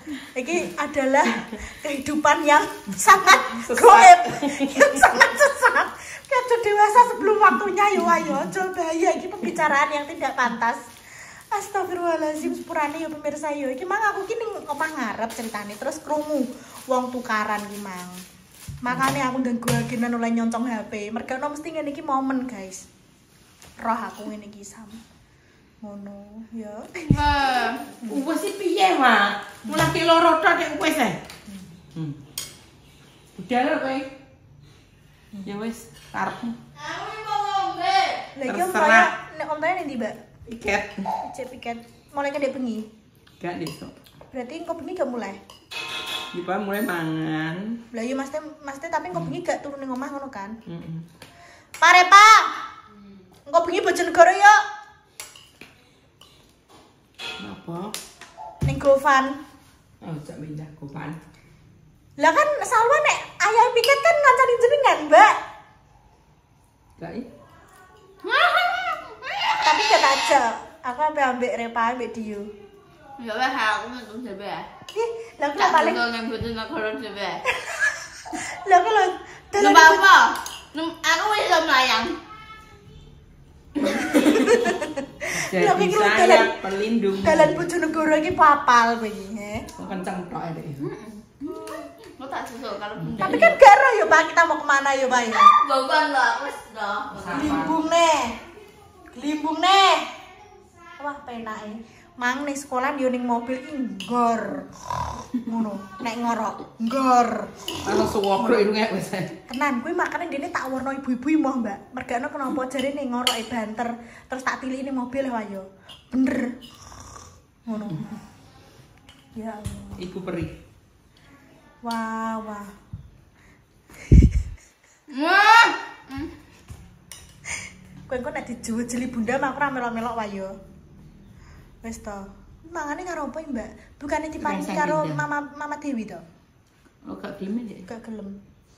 Iki adalah kehidupan yang sangat goib, yang sangat sesat. Kayak dewasa sebelum waktunya yo ayo, coba bahaya iki pembicaraan yang tidak pantas. Astagfirullahaladzim sepurane ya pemirsa yo. Iki mang aku ki ning omah ngarep ceritane terus krungu wong tukaran ki mang. Makane aku ganggu agenan oleh nyoncong HP. Mergano mesti ngene iki momen, guys. Roh aku ngene iki sam. Ngono, ya. Wah, wis iki piye, Mak? Mulai ki loro tok nek wis e. Hmm. Udah lho kowe. Ya wis, karepmu. Aku mau ngombe. Lagi om. Toyo, nek om Toyo ning ndi, Mbak? Tiket. Cek piket. Mulai kedek bengi. Gak besok. Berarti engko bengi gak mulai. Di pa mulai mangan. Lah iya Mas Teh, Mas Teh tapi engko bengi gak turun ning omah ngono kan? Heeh. Pare, Pak. Engko bengi Bojonegoro yuk. Apa? Ning Gofan. Oh, jak pindah kopan. Lah kan Salwa nek ayah piket kan ngancani jenengan, Mbak. Gak i? Tapi gak aja. Aku sampe ambek Repa ambek Dio. Ya wes aku nonton. Ih, lah aku paling butuh aku lho. Apa? Aku wis melayang. Jadi Tapi kira saya dalan- pelindung. Dalan Bojonegoro iki papal kowe iki, he. kenceng tok. Lo tak susul kalau bunda. Tapi kan gak roh ya, Pak, kita mau ke mana ya, Pak ya? Bukan wis nih. Gelimbung nih. Wah, penake. Mang ning sekolah yo ning mobil ki ngor. Ngono, nek ngorok, ngor. Kalau suwokro itu kayak wis. Tenan, kuwi makane dene tak warno ibu-ibu moh, Mbak. Mergane kenapa jarine ngoroke banter, terus tak tilih ning mobil wae yo. Bener. Ngono. Ya Allah. Iku perih. Wah, wah. Wah. Kowe engko nek dijujeli bunda mah aku ora melok-melok wae yo. Wis to. Mangane karo apa, Mbak? Bukannya diparingi Rasa karo. Mama Mama Dewi to? Oh, gak gelem ya? Gak gelem.